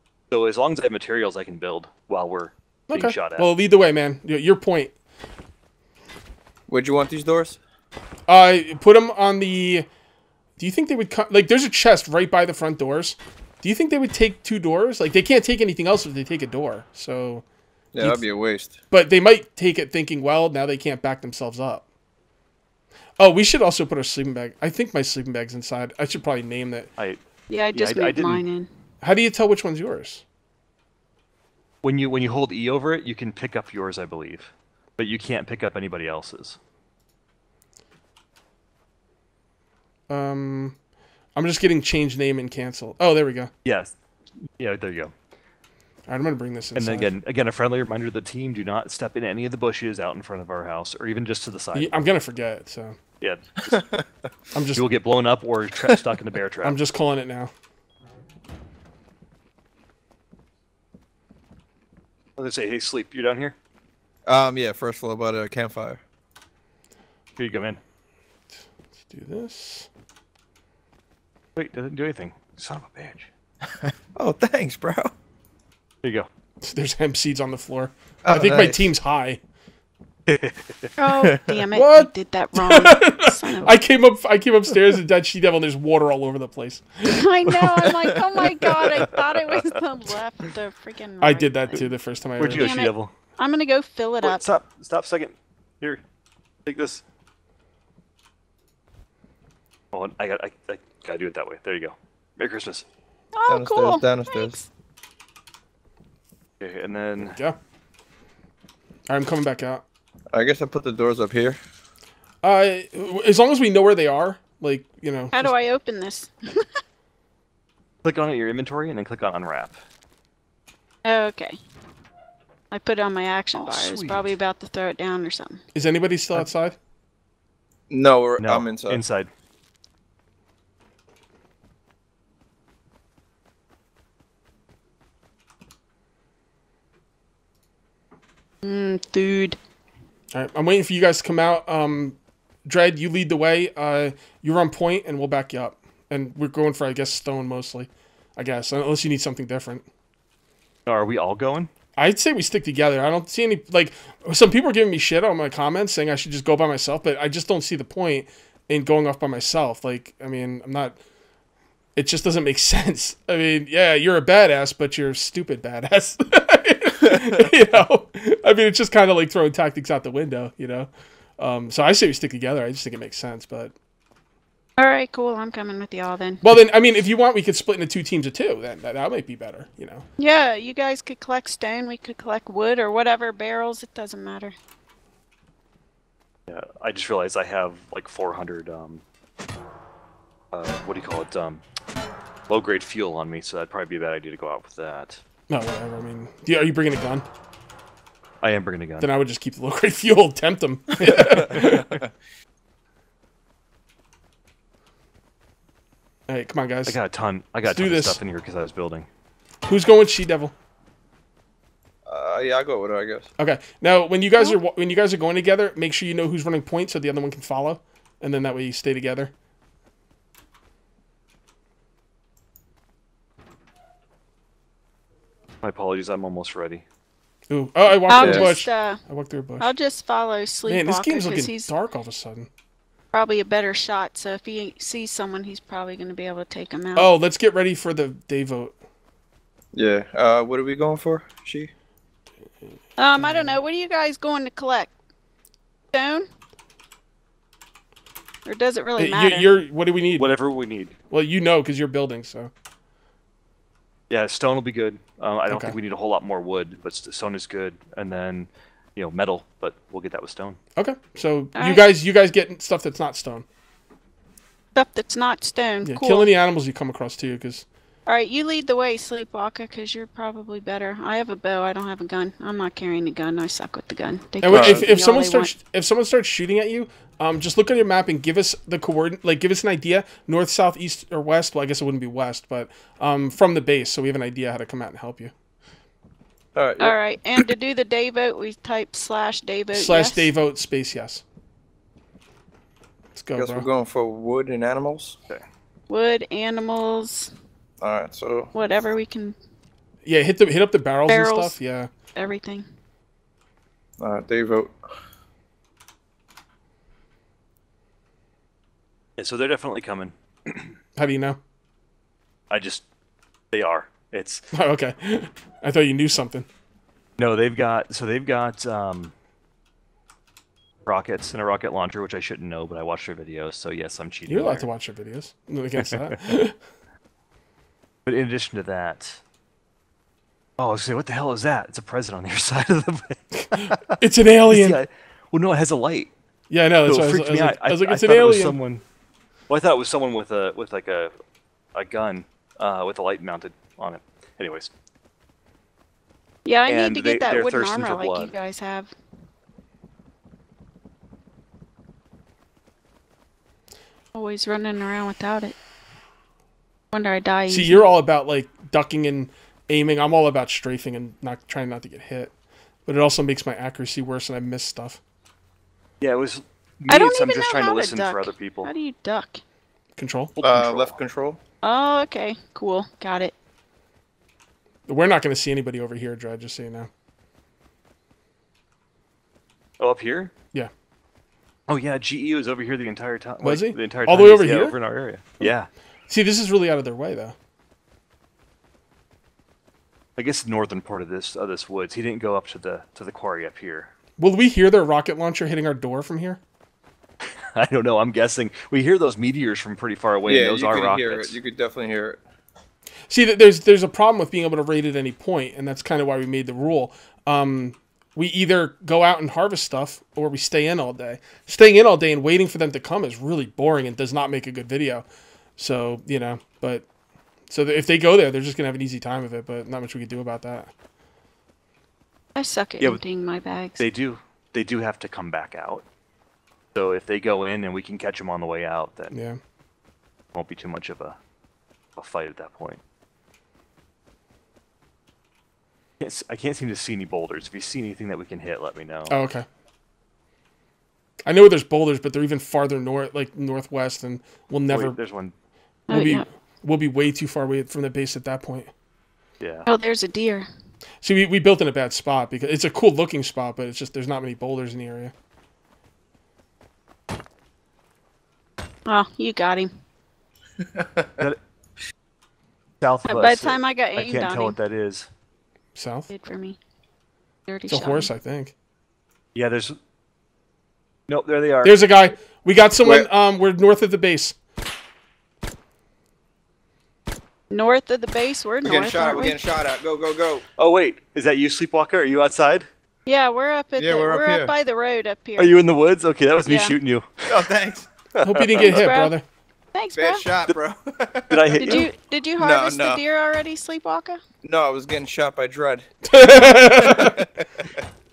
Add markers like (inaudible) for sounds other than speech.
So as long as I have materials, I can build while we're being Okay. shot at. Well, lead the way, man. Your, your point. Where'd you want these doors? Uh, put them on the. Do you think they would cut? Like, there's a chest right by the front doors. Do you think they would take two doors? Like, they can't take anything else if they take a door. So, Yeah, that'd be a waste. but they might take it thinking, well, now they can't back themselves up. Oh, we should also put our sleeping bag. I think my sleeping bag's inside. I should probably name that. I Yeah, I just I- I moved didn't- mine in. How do you tell which one's yours? when you when you hold E over it, you can pick up yours, I believe, but you can't pick up anybody else's. Um, I'm just getting change name and cancel. Oh, there we go. Yes. Yeah, there you go. All right, I'm gonna bring this And inside. then again, again, a friendly reminder to the team: do not step in any of the bushes out in front of our house, or even just to the side. Yeah, I'm gonna forget. So Yeah, (laughs) I'm just you will get blown up or tra- stuck in the bear (laughs) trap. I'm just calling it now. I was gonna say, hey, sleep, you're down here. Um, yeah, first floor, but a campfire. Here you go, man. Let's do this. Wait, doesn't do anything. Son of a bitch. (laughs) Oh, thanks, bro. Here you go. There's hemp seeds on the floor. Oh, I think my team's high. (laughs) Oh, damn it. What? I did that wrong. (laughs) Son of a- I came up. I came upstairs and that she devil. And there's water all over the place. (laughs) I know. I'm like, oh my god. I thought it was the left, the freaking. I did that too the first time I. Where'd you go, She. Devil? I'm gonna go fill it Wait, up. stop. Stop a second. Here. Take this. Oh, I got. I, I gotta do it that way. There you go. Merry Christmas. Oh, Down the stairs, cool. down the stairs. Thanks. Okay, and then Yeah. I'm coming back out. I guess I put the doors up here. Uh, as long as we know where they are, like you know. How do I open this? (laughs) click on your inventory, and then click on unwrap. Oh, okay. I put it on my action Oh, bar. I was probably about to throw it down or something. Is anybody still outside? No, we're, No, I'm inside. Inside. Mmm, food. All right, I'm waiting for you guys to come out. Um, Dread, you lead the way. Uh, you're on point, and we'll back you up. And we're going for, I guess, stone mostly. I guess, unless you need something different. Are we all going? I'd say we stick together. I don't see any like some people are giving me shit on my comments saying I should just go by myself, but I just don't see the point in going off by myself. Like, I mean, I'm not. It just doesn't make (laughs) sense. I mean, yeah, you're a badass, but you're a stupid badass. (laughs) (laughs) you know, I mean, it's just kind of like throwing tactics out the window. You know, um, so I say we stick together. I just think it makes sense, but All right, cool. I'm coming with y'all then. well, then I mean, if you want, we could split into two teams of two. Then that, that might be better. You know. Yeah, you guys could collect stone. We could collect wood or whatever barrels. It doesn't matter. Yeah, I just realized I have like 400. Um, uh, what do you call it? Um, low grade fuel on me, so that'd probably be a bad idea to go out with that. No, whatever. I mean, do are you bringing a gun? I am bringing a gun. Then I would just keep the (laughs) low grade fuel, tempt them. (laughs) hey, come on, guys. I got a ton. I got Let's a do of this. stuff in here because I was building. Who's going with She Devil? Uh, yeah, I'll go with it, I guess. Okay. Now, when you guys are when you guys are going together, make sure you know who's running point so the other one can follow, and then that way you stay together. My apologies. I'm almost ready. Ooh, oh, I walked I'll through a just bush. uh, I walked through a bush. I'll just follow Sleepwalker Man, this game's because looking he's dark all of a sudden. probably a better shot. So if he sees someone, he's probably going to be able to take him out. Oh, let's get ready for the day vote. Yeah. Uh, what are we going for? She? Um, I don't know. What are you guys going to collect? Stone? Or does it really matter? you, you're what do we need? Whatever we need. Well, you know because you're building. So Yeah, stone will be good. Um, I don't Okay. think we need a whole lot more wood, but stone is good. And then, you know, metal, but we'll get that with stone. okay. So you Alright. guys, you guys get stuff that's not stone. Stuff that's not stone. Yeah, cool. kill any animals you come across too, because All right, you lead the way, Sleepwalker, because you're probably better. I have a bow. I don't have a gun. I'm not carrying a gun. I suck with the gun. They And if, if someone starts want. if someone starts shooting at you, um, just look on your map and give us the coordinate, like give us an idea, north, south, east, or west. Well, I guess it wouldn't be west, but um, from the base, so we have an idea how to come out and help you. All right. Yeah. All right, and to do the day vote, we type slash day vote. Slash yes. day vote space yes. Let's go, guess bro. we're going for wood and animals. Okay. Wood, animals, All right. So whatever we can, Yeah, hit the hit up the barrels, Barrels. and stuff. Yeah. everything. all right, they vote. Yeah, so they're definitely coming. (clears throat) How do you know? I just, they are. It's (laughs) Oh, okay. I thought you knew something. no, they've got so they've got um, rockets and a rocket launcher, which I shouldn't know, but I watched their videos, so yes, I'm cheating. You're allowed to watch their videos. (laughs) Against that. But in addition to that, oh, I was say, what the hell is that? It's a present on the other (laughs) side of the. it's an alien. Yeah, well, no, it has a light. Yeah, I know. That's So why I it was, freaked I was me like, out. I was like, it's an thought it alien. someone. Well, I thought it was someone with a with like a a gun uh, with a light mounted on it. Anyways, Yeah, I And need to they- get that they're wooden armor for like you guys have. Always running around without it. Wonder I die. See, easy. you're all about like ducking and aiming. I'm all about strafing and not trying not to get hit. but it also makes my accuracy worse and I miss stuff. Yeah, it was. Me, I don't it's- I'm just know trying how to listen duck. for other people. How do you duck? Control. Uh, control. left control. Oh, okay. Cool. Got it. We're not going to see anybody over here, Dred. Just so you know. Oh, up here? Yeah. Oh yeah, GE was over here the entire time. Was like, he? The entire time. All the way over yeah, here? Over in our area. Yeah. See, this is really out of their way, though. I guess the northern part of this of this woods. He didn't go up to the to the quarry up here. Will we hear their rocket launcher hitting our door from here? (laughs) I don't know. I'm guessing we hear those meteors from pretty far away. yeah, and those you are could rockets. hear it. You could definitely hear it. See, th- there's there's a problem with being able to raid at any point, and that's kind of why we made the rule. Um, we either go out and harvest stuff, or we stay in all day. Staying in all day and waiting for them to come is really boring and does not make a good video. So you know, but so if they go there, they're just gonna have an easy time of it. But not much we could do about that. I suck at Yeah, emptying my bags. They do. They do have to come back out. So if they go in and we can catch them on the way out, then Yeah. won't be too much of a, a fight at that point. Can't s- I can't seem to see any boulders. If you see anything that we can hit, let me know. Oh, okay. I know there's boulders, but they're even farther north, like northwest, and we'll Wait, never. there's one. We'll Oh, be yeah. we'll be way too far away from the base at that point. Yeah. Oh, there's a deer. See, we, we built in a bad spot because it's a cool looking spot, but it's just there's not many boulders in the area. Oh, you got him. (laughs) South of By us, the time I got I aimed can't on tell him, what that is. South. good for me. Dirty It's a shot. horse, I think. Yeah, there's. Nope, there they are. There's a guy. We got someone. Where? Um, we're north of the base. North of the base, we're We're north. getting shot at. We're we? getting shot at. Go, go, go. Oh wait, is that you, Sleepwalker? Are you outside? Yeah, we're up at Yeah, the, we're up we're here. up by the road up here. Are you in the woods? Okay, that was me Yeah. shooting you. (laughs) Oh, thanks. (laughs) Hope you didn't get hit, Bro. brother. Thanks, bro. Bad shot, bro. Did I hit Did you? you did you harvest no. the deer already, Sleepwalker? no, I was getting shot by Dread. (laughs)